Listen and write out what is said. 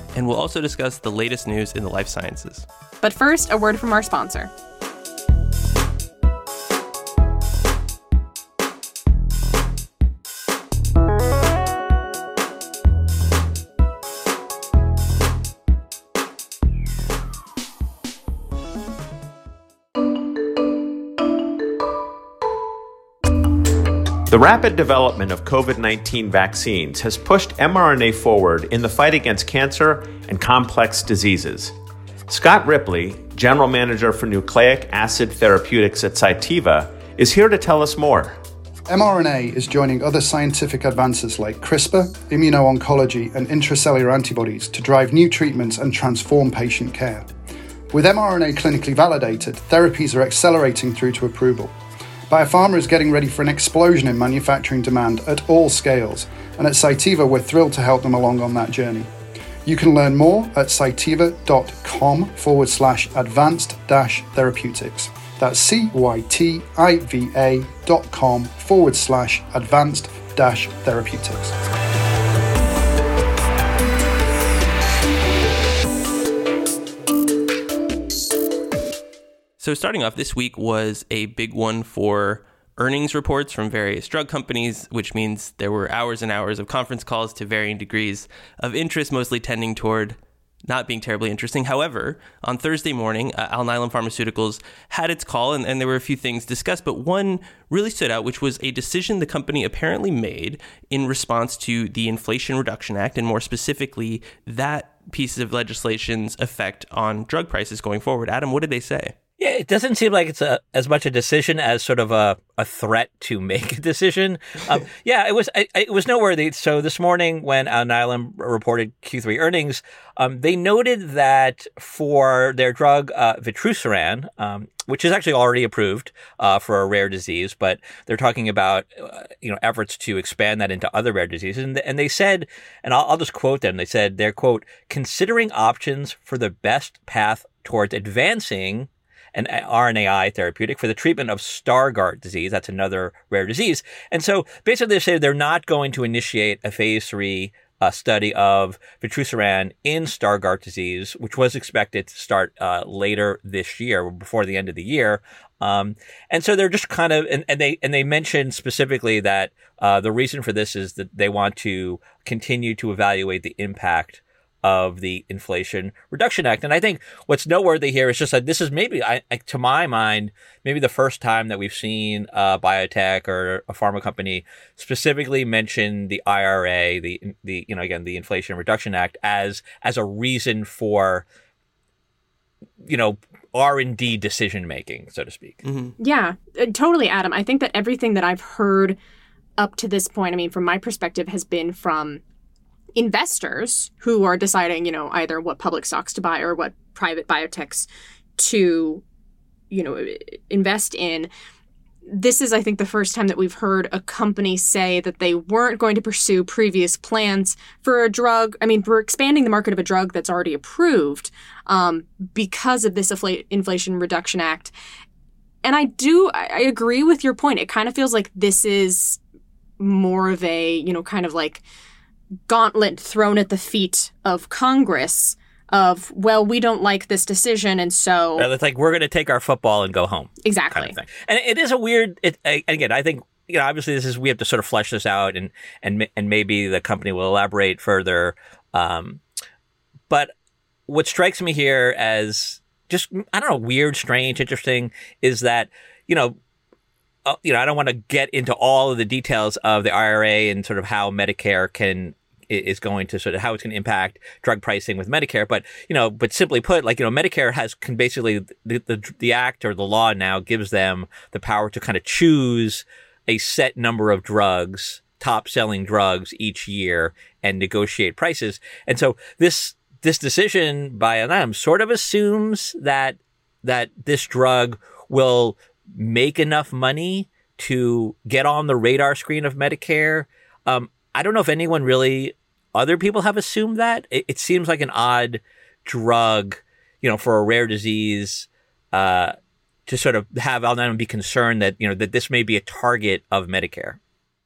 And we'll also discuss the latest news in the life sciences. But first, a word from our sponsor. Rapid development of COVID 19 vaccines has pushed mRNA forward in the fight against cancer and complex diseases. Scott Ripley, General Manager for Nucleic Acid Therapeutics at Cytiva, is here to tell us more. mRNA is joining other scientific advances like CRISPR, immuno-oncology, and intracellular antibodies to drive new treatments and transform patient care. With mRNA clinically validated, therapies are accelerating through to approval. Biopharma is getting ready for an explosion in manufacturing demand at all scales, and at Cytiva, we're thrilled to help them along on that journey. You can learn more at cytiva.com forward slash advanced dash therapeutics. That's C Y T I V A dot com forward slash advanced dash therapeutics. So, starting off, this week was a big one for earnings reports from various drug companies, which means there were hours and hours of conference calls to varying degrees of interest, mostly tending toward not being terribly interesting. However, on Thursday morning, uh, Alnylam Pharmaceuticals had its call, and, and, there were a few things discussed, but one really stood out, which was a decision the company apparently made in response to the Inflation Reduction Act, and more specifically, that piece of legislation's effect on drug prices going forward. Adam, what did they say? Yeah, it doesn't seem like it's a, as much a decision as sort of a, a threat to make a decision. Um, yeah, it was it, it, was noteworthy. So this morning, when Alnylam reported Q3 earnings, um, they noted that for their drug uh, Vutrisiran, um, which is actually already approved uh, for a rare disease, but they're talking about uh, you know efforts to expand that into other rare diseases. And, and they said, and I'll, I'll just quote them. They said they're quote considering options for the best path towards advancing an RNAi therapeutic for the treatment of Stargardt disease. That's another rare disease. And so basically they say they're not going to initiate a phase three uh, study of vutrisiran in Stargardt disease, which was expected to start uh, later this year, before the end of the year. Um, and so they're just kind of, and, and, they and they mentioned specifically that uh, the reason for this is that they want to continue to evaluate the impact of the Inflation Reduction Act. And I think what's noteworthy here is just that this is maybe, I, to my mind, maybe the first time that we've seen a biotech or a pharma company specifically mention the IRA, the the you know again the Inflation Reduction Act as as a reason for you know R and D decision making, so to speak. Mm-hmm. Yeah, uh, totally, Adam. I think that everything that I've heard up to this point, I mean, from my perspective, has been from investors who are deciding, you know, either what public stocks to buy or what private biotechs to, you know, invest in. This is, I think, the first time that we've heard a company say that they weren't going to pursue previous plans for a drug. I mean, we're expanding the market of a drug that's already approved um, because of this Inflation Reduction Act. And I do, I agree with your point. It kind of feels like this is more of a, you know, kind of like gauntlet thrown at the feet of Congress of well we don't like this decision and so it's like we're going to take our football and go home. Exactly kind of and it is a weird it, again i think you know obviously this is we have to sort of flesh this out and and and maybe the company will elaborate further um, but what strikes me here as just i don't know weird strange interesting is that you know uh, you know, I don't want to get into all of the details of the IRA and sort of how Medicare can is going to sort of how it's going to impact drug pricing with Medicare. But you know, but simply put, like you know, Medicare has can basically the the, the act or the law now gives them the power to kind of choose a set number of drugs, top selling drugs each year, and negotiate prices. And so this this decision by Alnylam sort of assumes that that this drug will make enough money to get on the radar screen of Medicare. Um, I don't know if anyone really, other people have assumed that. It, it seems like an odd drug, you know, for a rare disease, uh, to sort of have Alnylam be concerned that, you know, that this may be a target of Medicare.